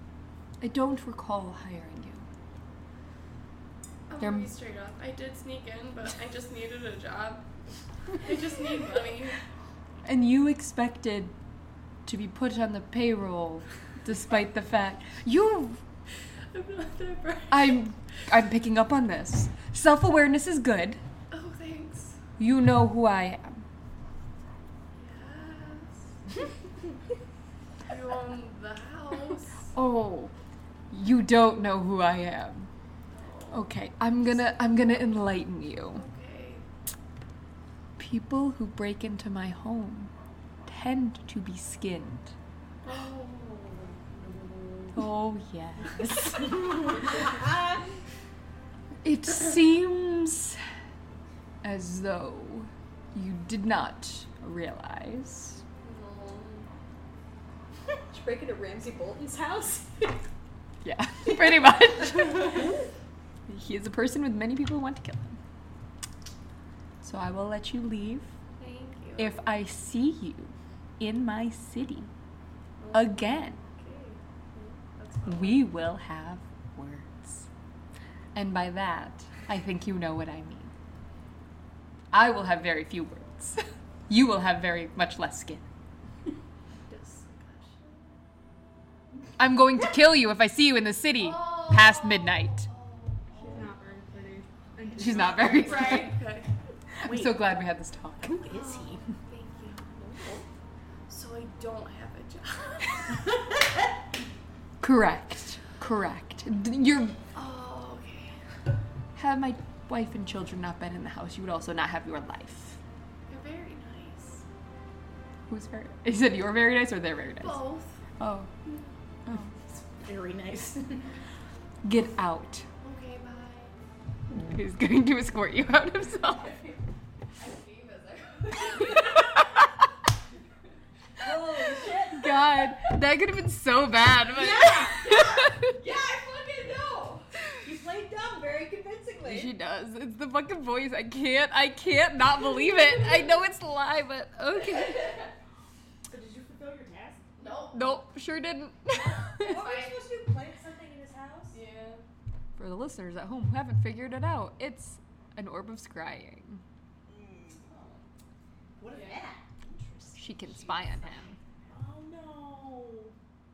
I don't recall hiring you. I'm They're- gonna be Oh, straight up. I did sneak in, but I just needed a job. I just need money. And you expected to be put on the payroll despite the fact you I'm not that bright. I'm I'm picking up on this. Self-awareness is good. Oh, thanks. You know who I am. Yes. you from the house. Oh, you don't know who I am. Oh. Okay, I'm gonna I'm gonna enlighten you. Okay. People who break into my home tend to be skinned. Oh yes. it seems as though you did not realize Did you break into Ramsey Bolton's house? Yeah, pretty much. he is a person with many people who want to kill him. So I will let you leave Thank you. if I see you in my city Oh. again. We will have words. And by that, I think you know what I mean. I will have very few words. You will have very much less skin. I'm going to kill you if I see you in the city past midnight. She's not very pretty. And She's not very. Right. Okay. I'm so glad we had this talk. Who is he? Thank you. So I don't have a job. Correct. Correct. D- Your Oh, okay. had my wife and children not been in the house, you would also not have your life. You're very nice. Who's very? He said you're very nice or they're very nice. Both. Oh, Very nice. get out. Okay, bye. He's going to escort you out himself. Holy shit! God, that could have been so bad. But Yeah, I fucking know. You played dumb very convincingly. she does. It's the fucking voice. I can't. I can't not believe it. I know it's a lie, but okay. So did you fulfill your task? Nope, sure didn't. What were you supposed to do? Plant something in his house? For the listeners at home who haven't figured it out, it's an orb of scrying. Hmm. What is that? She can spy on him. Oh no.